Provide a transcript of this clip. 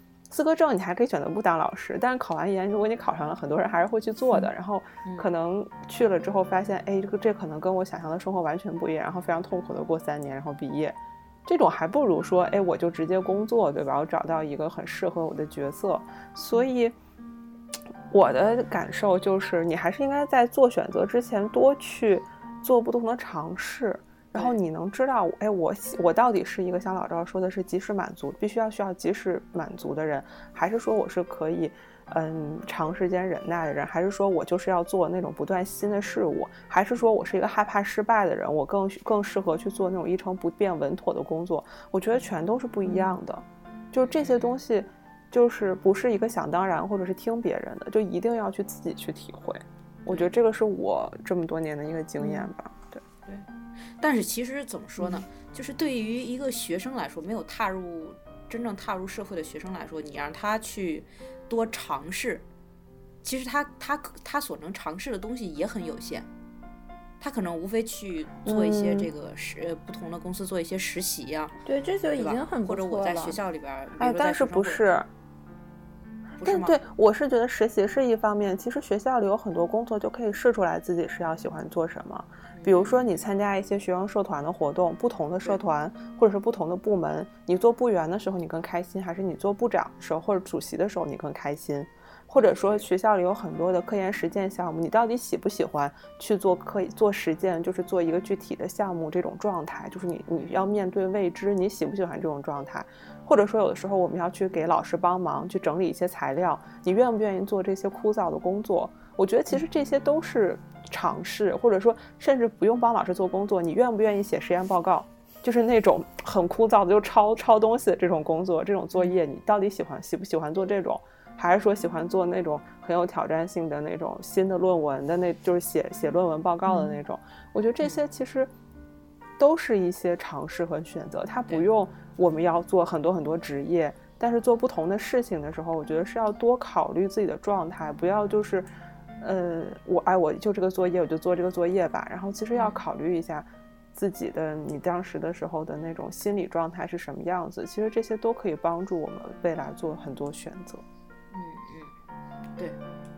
资格证你还可以选择不当老师，但是考完研，如果你考上了，很多人还是会去做的。然后可能去了之后发现，哎，这个这可能跟我想象的生活完全不一样，然后非常痛苦的过三年，然后毕业。这种还不如说，哎，我就直接工作，对吧？我找到一个很适合我的角色。所以我的感受就是，你还是应该在做选择之前多去做不同的尝试。然后你能知道，哎，我我到底是一个像老赵说的是及时满足，必须要需要及时满足的人，还是说我是可以，嗯，长时间忍耐的人，还是说我就是要做那种不断新的事物，还是说我是一个害怕失败的人，我更更适合去做那种一成不变稳妥的工作？我觉得全都是不一样的，就这些东西，就是不是一个想当然或者是听别人的，就一定要去自己去体会。我觉得这个是我这么多年的一个经验吧。但是其实怎么说呢？就是对于一个学生来说，没有踏入真正踏入社会的学生来说，你让他去多尝试，其实他他他所能尝试的东西也很有限。他可能无非去做一些这个实不同的公司做一些实习呀。对，这就已经很不错了或者我在学校里边，哎，但是不是？但对，我是觉得实习是一方面，其实学校里有很多工作就可以试出来自己是要喜欢做什么。比如说，你参加一些学生社团的活动，不同的社团或者是不同的部门，你做部员的时候你更开心，还是你做部长的时候或者主席的时候你更开心？或者说学校里有很多的科研实践项目，你到底喜不喜欢去做科做实践，就是做一个具体的项目这种状态，就是你你要面对未知，你喜不喜欢这种状态？或者说有的时候我们要去给老师帮忙去整理一些材料，你愿不愿意做这些枯燥的工作？我觉得其实这些都是。尝试，或者说甚至不用帮老师做工作，你愿不愿意写实验报告？就是那种很枯燥的，就抄抄东西的这种工作，这种作业，你到底喜欢喜不喜欢做这种？还是说喜欢做那种很有挑战性的那种新的论文的那，就是写写论文报告的那种？我觉得这些其实都是一些尝试和选择，它不用我们要做很多很多职业，但是做不同的事情的时候，我觉得是要多考虑自己的状态，不要就是。呃，我哎，我就这个作业，我就做这个作业吧。然后其实要考虑一下自己的你当时的时候的那种心理状态是什么样子。其实这些都可以帮助我们未来做很多选择。嗯嗯，对。